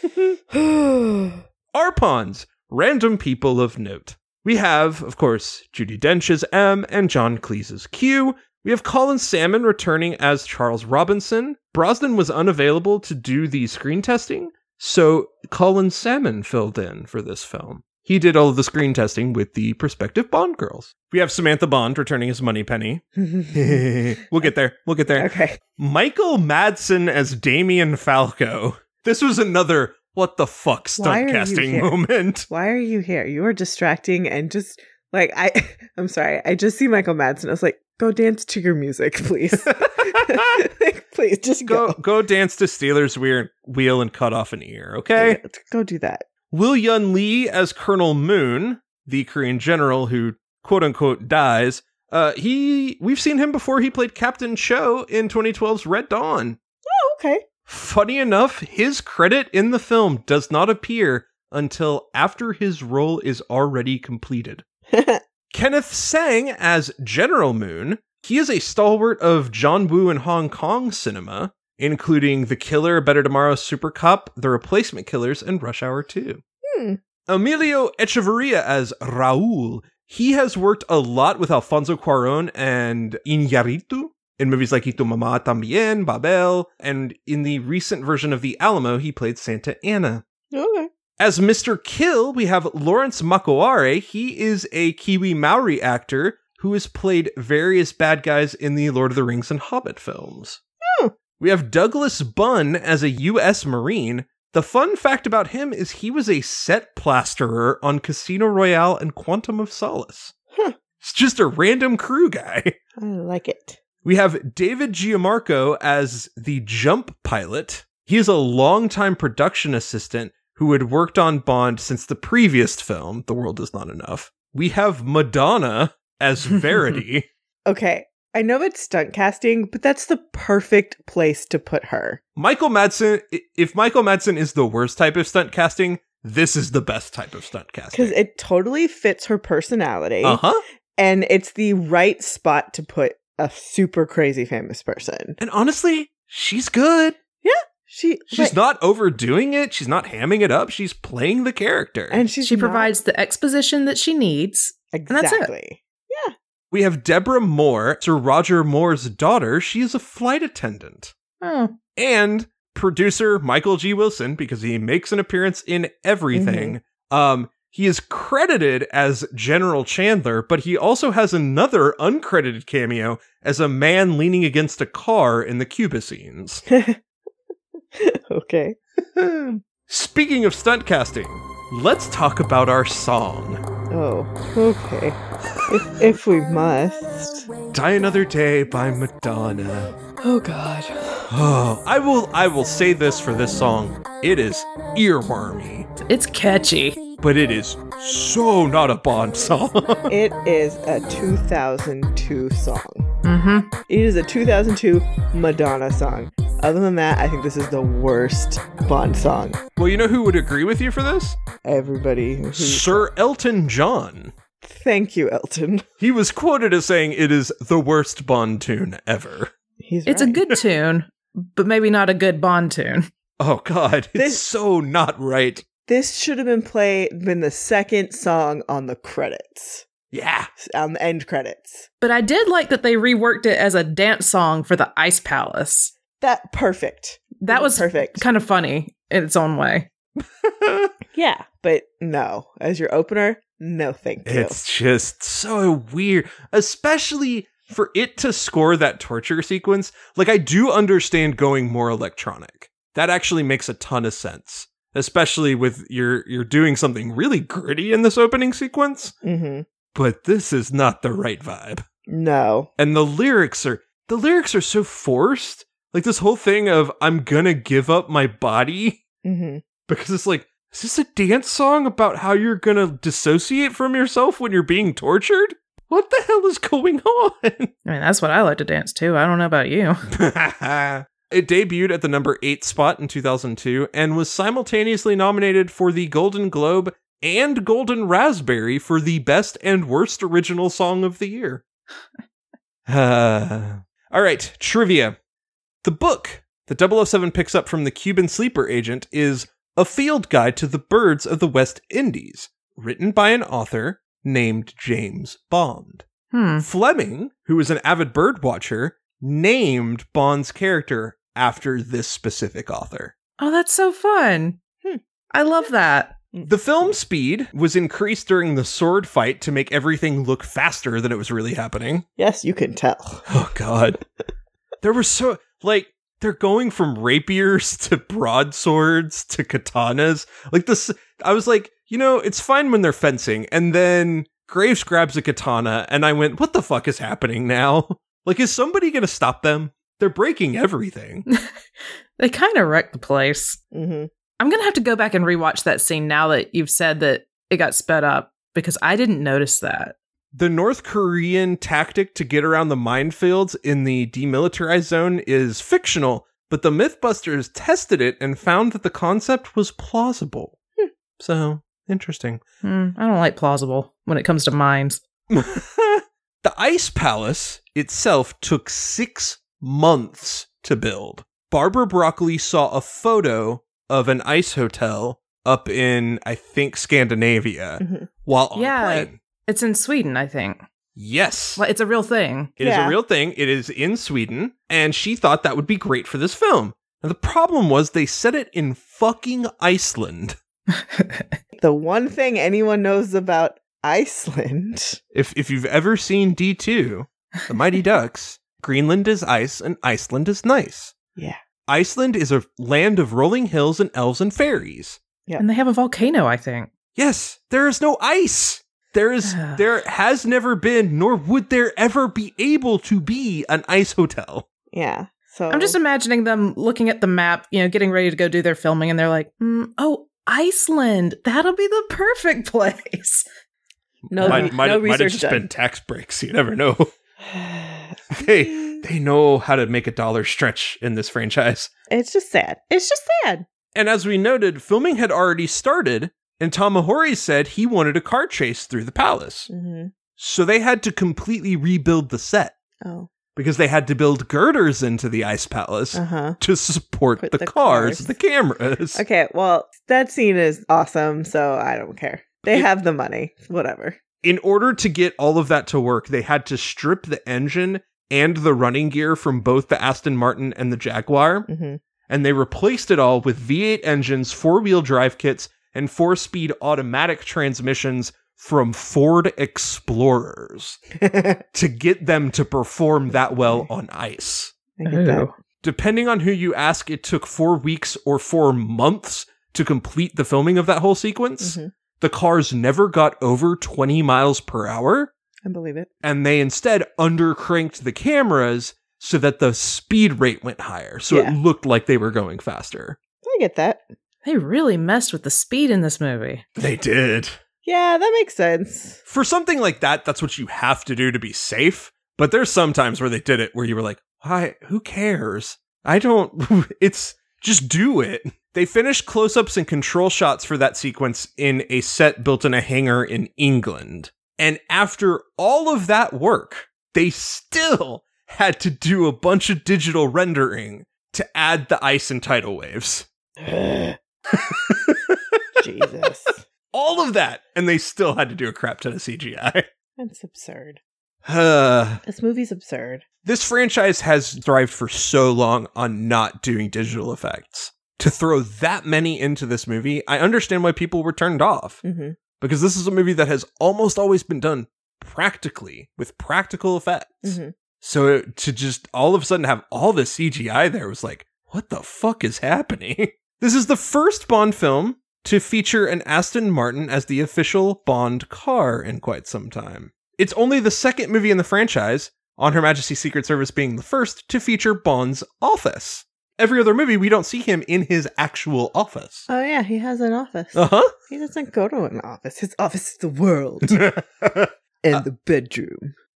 Arpons, random people of note. We have, of course, Judy Dench's M and John Cleese's Q. We have Colin Salmon returning as Charles Robinson. Brosnan was unavailable to do the screen testing, so Colin Salmon filled in for this film. He did all of the screen testing with the prospective Bond girls. We have Samantha Bond returning as Moneypenny. we'll get there. We'll get there. okay. Michael Madsen as Damien Falco. This was another what the fuck Why are stunt you casting here? moment. Why are you here? You are distracting and just like I I'm sorry. I just see Michael Madsen. I was like, go dance to your music, please. like, please just Go go. go dance to Steelers weir- wheel and cut off an ear, okay? Go do that. Will Yun Lee as Colonel Moon, the Korean general who quote unquote dies. Uh, he we've seen him before. He played Captain Cho in 2012's Red Dawn. Oh, okay. Funny enough, his credit in the film does not appear until after his role is already completed. Kenneth Sang as General Moon. He is a stalwart of John Woo and Hong Kong cinema, including The Killer, Better Tomorrow, Super Cop, The Replacement Killers, and Rush Hour 2. Hmm. Emilio Echeverria as Raul. He has worked a lot with Alfonso Cuaron and Iñárritu in movies like Ito Mama Tambien, Babel, and in the recent version of The Alamo, he played Santa Ana. Okay. As Mr. Kill, we have Lawrence Makoare. He is a Kiwi Maori actor who has played various bad guys in the Lord of the Rings and Hobbit films. Hmm. We have Douglas Bunn as a U.S. Marine. The fun fact about him is he was a set plasterer on Casino Royale and Quantum of Solace. Huh. It's just a random crew guy. I like it. We have David Giamarco as the jump pilot. He is a longtime production assistant who had worked on Bond since the previous film, The World Is Not Enough. We have Madonna as Verity. Okay. I know it's stunt casting, but that's the perfect place to put her. Michael Madsen, i- if Michael Madsen is the worst type of stunt casting, this is the best type of stunt Because casting. it totally fits her personality. Uh-huh. Uh huh. And it's the right spot to put a super crazy famous person. And honestly, she's good. She She's but- not overdoing it. She's not hamming it up. She's playing the character. and she's she not- provides the exposition that she needs. that's it. exactly. We have Deborah Moore, Sir Roger Moore's daughter. She is a flight attendant. Oh, And producer Michael G. Wilson, because he makes an appearance in everything. Um, he is credited as General Chandler, but he also has another uncredited cameo as a man leaning against a car in the Cuba scenes. Okay. Speaking of stunt casting, let's talk about our song. Oh, okay. If, if we must. Die Another Day by Madonna. Oh God. Oh, I will I will say this for this song. It is earwormy, it's catchy. but it is so not a Bond song. It is a 2002 song. Mm-hmm. It is a 2002 Madonna song. Other than that, I think this is the worst Bond song. well, you know who would agree with you for this? Everybody. Who, Sir Elton John. thank you, Elton. He was quoted as saying it is the worst Bond tune ever. He's It's a right. good tune, but maybe not a good Bond tune. Oh god, it's This- so not right. This should have been played been the second song on the credits, Yeah. on the end credits. But I did like that they reworked it as a dance song for the Ice Palace. That perfect. That was perfect. kind of funny in its own way. Yeah, but no, as your opener, no, thank you. It's just so weird, especially for it to score that torture sequence. Like, I do understand going more electronic. That actually makes a ton of sense, especially with you're you're doing something really gritty in this opening sequence. hmm But this is not the right vibe. No. and the lyrics are the lyrics are so forced like this whole thing of i'm gonna give up my body hmm because it's like is this a dance song about how you're gonna dissociate from yourself when you're being tortured what the hell is going I mean, that's what I like to dance to. I don't know about you. on it debuted at the number eight spot in 2002 and was simultaneously nominated for the golden globe and golden raspberry for the best and worst original song of the year Uh, all right, trivia. The book that 007 picks up from the Cuban sleeper agent is A Field Guide to the Birds of the West Indies, written by an author named James Bond. Hmm. Fleming, who was an avid bird watcher, named Bond's character after this specific author. Oh, that's so fun. Hmm. I love that. Mm. The film speed was increased during the sword fight to make everything look faster than it was really happening. Yes, you can tell. Oh god. there were so like they're going from rapiers to broadswords to katanas. Like this I was like, you know, it's fine when they're fencing and then Graves grabs a katana and I went, "What the fuck is happening now?" Like is somebody going to stop them? They're breaking everything. They kind of wrecked the place. hmm I'm going to have to go back and rewatch that scene now that you've said that it got sped up because I didn't notice that. the North Korean tactic to get around the minefields in the demilitarized zone is fictional, but the Mythbusters tested it and found that the concept was plausible. So, interesting. Hmm, I don't like plausible when it comes to mines. the Ice Palace itself took six months to build. Barbara Broccoli saw a photo of an ice hotel up in, I think, Scandinavia Mhm. while on Yeah. a plane. It's in Sweden, I think. Yes. Like, it's a real thing. It is Yeah. a real thing. It is in Sweden, and she thought that would be great for this film. And the problem was they set it in fucking Iceland. The one thing anyone knows about Iceland. If if you've ever seen D2, The Mighty Ducks, Greenland is ice and Iceland is nice. Yeah. Iceland is a land of rolling hills and elves and fairies. And they have a volcano, I think. Yes, there is no ice. There is there has never been nor would there ever be able to be an ice hotel. Yeah. So I'm just imagining them looking at the map, you know, getting ready to go do their filming, and they're like, "Hmm, oh, Iceland, that'll be the perfect place. no, re- no research done. tax breaks. You never know. they they know how to make a dollar stretch in this franchise. It's just sad. It's just sad. And as we noted, filming had already started, and Tamahori said he wanted a car chase through the palace. hmm So they had to completely rebuild the set Oh. because they had to build girders into the ice palace Uh huh. to support Put the, the cars, cars. the cameras. Okay. Well, that scene is awesome. So I don't care. They It- have the money. Whatever. in order to get all of that to work, they had to strip the engine and the running gear from both the Aston Martin and the Jaguar, hmm and they replaced it all with V8 engines, four wheel drive kits, and four speed automatic transmissions from Ford Explorers to get them to perform that well on ice. I get that. Depending on who you ask, it took four weeks or four months to complete the filming of that whole sequence. Mhm. The cars never got over 20 miles per hour I believe it. and they instead undercranked the cameras so that the speed rate went higher. So Yeah. it looked like they were going faster. I get that. They really messed with the speed in this movie. They did. Yeah, that makes sense. For something like that, that's what you have to do to be safe. But there's some times where they did it where you were like, why? Who cares? I don't. It's just do it. They finished close ups and control shots for that sequence in a set built in a hangar in England. And after all of that work, they still had to do a bunch of digital rendering to add the ice and tidal waves. Jesus, All of that. And they still had to do a crap ton of CGI. that's absurd. Uh, This movie's absurd. this franchise has thrived for so long on not doing digital effects. To throw that many into this movie, I understand why people were turned off hmm because this is a movie that has almost always been done practically with practical effects. Mhm. So to just all of a sudden have all the CGI there was like, what the fuck is happening? this is the first Bond film to feature an Aston Martin as the official Bond car in quite some time. It's only the second movie in the franchise, On Her Majesty's Secret Service being the first, to feature Bond's office. Every other movie, we don't see him in his actual office. Oh yeah, he has an office. Uh huh. He doesn't go to an office. His office is the world Uh-huh. and the bedroom.